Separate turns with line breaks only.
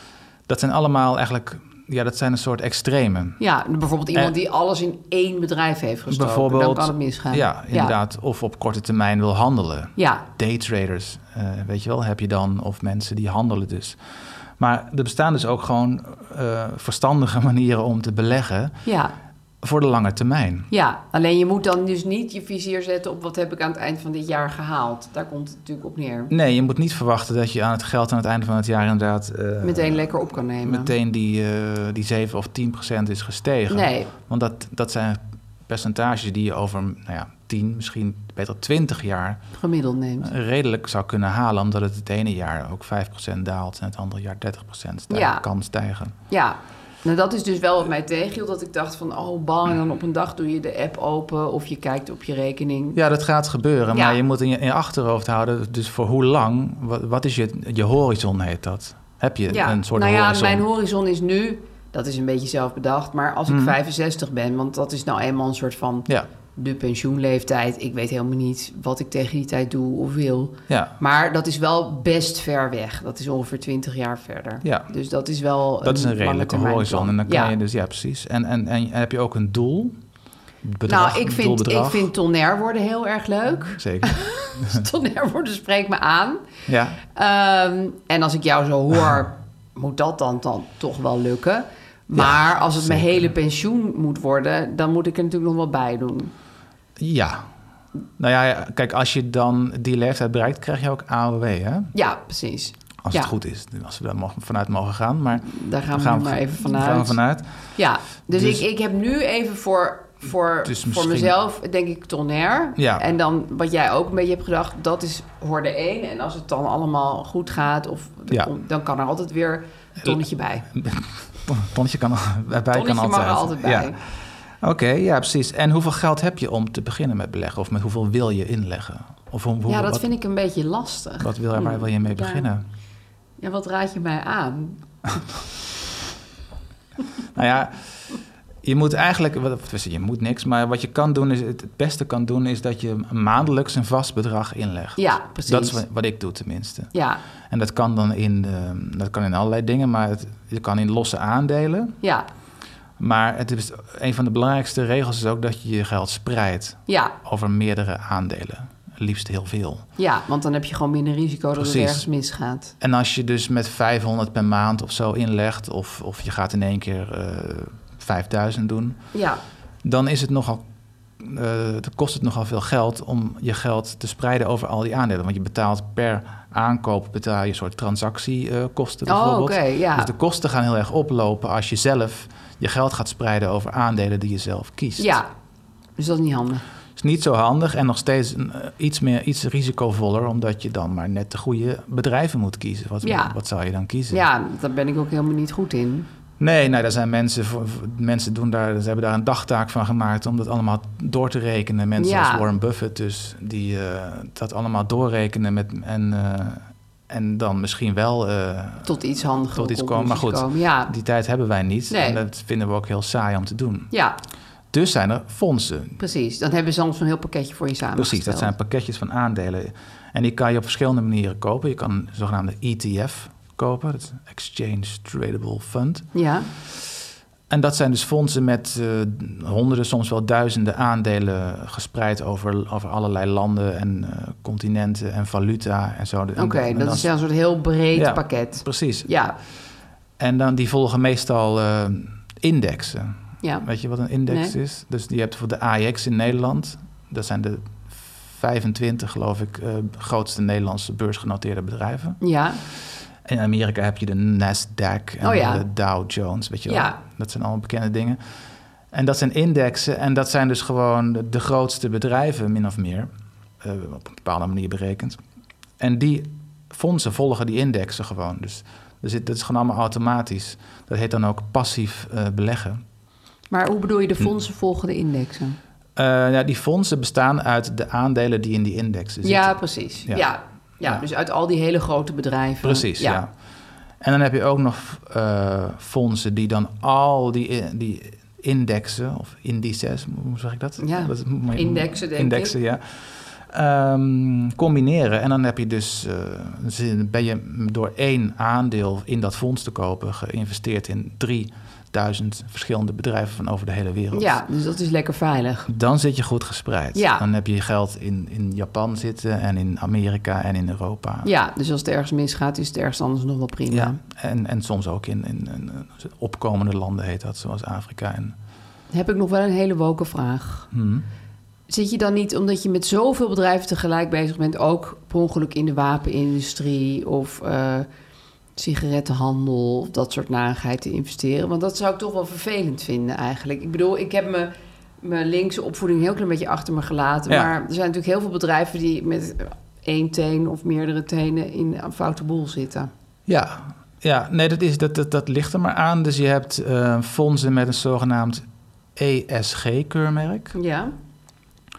dat zijn allemaal eigenlijk, ja, dat zijn een soort extremen.
Ja, bijvoorbeeld iemand
Eh,
die alles in één bedrijf heeft gestoken.
Bijvoorbeeld,
Dan kan het misgaan.
Ja, inderdaad. Of op korte termijn wil handelen.
Ja,
daytraders, eh, weet je wel, heb je dan. Of mensen die handelen dus. Maar er bestaan dus ook gewoon eh, verstandige manieren om te beleggen.
ja,
voor de lange termijn.
Ja, alleen je moet dan dus niet je vizier zetten op wat heb ik aan het eind van dit jaar gehaald. Daar komt het natuurlijk op neer.
Nee, je moet niet verwachten dat je aan het geld aan het einde van het jaar inderdaad eh,
Meteen lekker op kan nemen.
meteen die, eh, die 7 of 10 procent is gestegen.
Nee.
Want dat, dat zijn percentages die je over nou ja, 10, misschien beter 20 jaar
Gemiddeld neemt.
Eh, redelijk zou kunnen halen. Omdat het het ene jaar ook 5% daalt en het andere jaar 30% stijgt,
Ja.
kan stijgen.
Ja, nou dat is dus wel wat mij tegenhield. Dat ik dacht van, oh bang, en dan op een dag doe je de app open of je kijkt op je rekening.
Ja, dat gaat gebeuren.
Ja.
Maar je moet in je, in je achterhoofd houden, dus voor hoe lang, wat, wat is je, je horizon heet dat? Heb je
Ja,
een soort
nou ja,
horizon?
mijn horizon is nu, dat is een beetje zelf bedacht, maar als ik 65 ben, want dat is nou eenmaal een soort van
Mhm. ja,
de pensioenleeftijd. Ik weet helemaal niet wat ik tegen die tijd doe of wil.
ja.
Maar dat is wel best ver weg. Dat is ongeveer 20 jaar verder.
Ja.
Dus dat is wel
Dat is een
lange
redelijke
termijn
horizon.
plan.
En dan kan
Ja.
je dus, ja, precies. En, en, en heb je ook een doel? Bedrag,
nou, ik vind, ik
doelbedrag?
vind tonair worden heel erg leuk.
Zeker.
tonair worden spreekt me aan.
ja.
Ehm, en als ik jou zo hoor, moet dat dan, dan toch wel lukken. Maar als het mijn hele pensioen moet worden, dan moet ik er natuurlijk nog wat bij doen.
Ja. Nou ja, kijk, als je dan die leeftijd bereikt, krijg je ook AOW, hè?
Ja, precies.
Als
ja,
het goed is, als we daar mogen, vanuit mogen gaan. Maar
Daar gaan we nu maar even vanuit.
Gaan we vanuit.
Ja, dus,
Dus-
ik, ik heb nu even voor, voor,
Dus
voor
misschien-
mezelf, denk ik, tonair.
Ja.
En dan wat jij ook een beetje hebt gedacht, dat is horde 1. En als het dan allemaal goed gaat, of, er
Ja.
komt- dan kan er altijd weer een tonnetje bij.
Tonnetje kan, bij kan
tonnetje
altijd.
mag er altijd bij.
Ja. Oké, ja, precies. En hoeveel geld heb je om te beginnen met beleggen? Of met hoeveel wil je inleggen? Of hoe, hoe-
Ja, dat
wat,
vind ik een beetje lastig.
Wat wil, waar wil je mee
Ja.
beginnen?
Ja, wat raad je mij aan?
Nou ja, je moet eigenlijk, wat- of tenminste, je moet niks, maar wat je kan doen, is, het het beste kan doen, is dat je maandelijks een vast bedrag inlegt.
Ja, precies.
Dat is wat, wat ik doe tenminste.
Ja,
En dat kan dan in, ehm, dat kan in allerlei dingen, maar het, je kan in losse aandelen.
ja,
Maar het is, een van de belangrijkste regels is ook dat je je geld spreidt
ja,
over meerdere aandelen. Liefst heel veel.
ja. Want dan heb je gewoon minder risico dat het
Precies.
ergens misgaat.
En als je dus met 500 per maand of zo inlegt, of, of je gaat in één keer eh 5000 doen,
Ja,
dan is het nogal, eh, dan kost het nogal veel geld om je geld te spreiden over al die aandelen. Want je betaalt per aankoop betaal je een soort transactiekosten eh,
Oh,
bijvoorbeeld.
oké, ja.
Dus de kosten gaan heel erg oplopen als je zelf je geld gaat spreiden over aandelen die je zelf kiest.
ja. Dus dat is niet handig.
is niet zo handig en nog steeds eh, iets, meer, iets risicovoller, omdat je dan maar net de goede bedrijven moet kiezen. Wat,
Ja.
wat zou je dan kiezen?
Ja, daar ben ik ook helemaal niet goed in.
Nee, nou, daar zijn mensen, voor- voor- mensen doen daar, ze hebben daar een dagtaak van gemaakt om dat allemaal door te rekenen. Mensen
Ja.
als Warren Buffett, dus die eh, dat allemaal doorrekenen met, en, eh, en dan misschien wel eh,
Tot iets handiger.
tot iets komen. Maar goed,
Ja.
die tijd hebben wij niet.
Nee.
En dat vinden we ook heel saai om te doen.
ja,
Dus zijn er fondsen.
precies. Dan hebben ze soms een heel pakketje voor je samengesteld.
Precies, dat zijn pakketjes van aandelen. En die kan je op verschillende manieren kopen. Je kan een zogenaamde ETF kopen, dat is Exchange Tradable Fund.
Ja,
En dat zijn dus fondsen met eh, honderden, soms wel duizenden aandelen gespreid over, over allerlei landen en eh, continenten en valuta en zo.
oké. dat is
ja
een soort heel breed
Ja.
pakket.
Precies.
Ja,
En dan die volgen meestal eh, indexen.
ja.
Weet je wat een index
Nee.
is? Dus je hebt voor de AEX in Nederland. Dat zijn de 25, geloof ik, eh, grootste Nederlandse beursgenoteerde bedrijven.
Ja,
In Amerika heb je de Nasdaq en
Oh ja.
de Dow Jones, weet je wel.
Ja.
Dat zijn allemaal bekende dingen. En dat zijn indexen en dat zijn dus gewoon de- de grootste bedrijven, min of meer, eh, op een bepaalde manier berekend. En die fondsen volgen die indexen gewoon. Dus er zit, dat is gewoon allemaal automatisch. Dat heet dan ook passief eh, beleggen.
maar hoe bedoel je de fondsen volgen de indexen?
Eh, ja, die fondsen bestaan uit de aandelen die in die indexen zitten.
Ja, precies. Ja.
Ja.
Ja.
Ja.
dus uit al die hele grote bedrijven.
Precies, ja. En dan heb je ook nog eh, fondsen die dan al die, eh, die indexen, of indices, hoe zeg ik dat?
Ja,
Dat is mooi-
indexen, denk
indexen, ja. Ehm, combineren. En dan heb je dus, eh, zin- ben je door één aandeel in dat fonds te kopen geïnvesteerd in 3000 verschillende bedrijven van over de hele wereld.
Ja, dus dat is lekker veilig.
Dan zit je goed gespreid.
Ja.
Dan heb je je geld in, in Japan zitten en in Amerika en in Europa.
Ja, dus als het ergens misgaat, is het ergens anders nog wel prima.
Ja, en, en soms ook in, in, in, eh, opkomende landen heet dat, zoals Afrika en
heb ik nog wel een hele woke vraag.
Hmm.
Zit je dan niet, omdat je met zoveel bedrijven tegelijk bezig bent, ook per ongeluk in de wapenindustrie of eh, sigarettenhandel of dat soort narigheid te investeren? Want dat zou ik toch wel vervelend vinden eigenlijk. Ik bedoel, ik heb me, mijn linkse opvoeding een heel klein beetje achter me gelaten.
Ja.
Maar er zijn natuurlijk heel veel bedrijven die met eh, één teen of meerdere tenen in een foute boel zitten.
Ja, ja nee, dat, is, dat, dat, dat ligt er maar aan. Dus je hebt eh, fondsen met een zogenaamd E ESG-keurmerk.
Ja.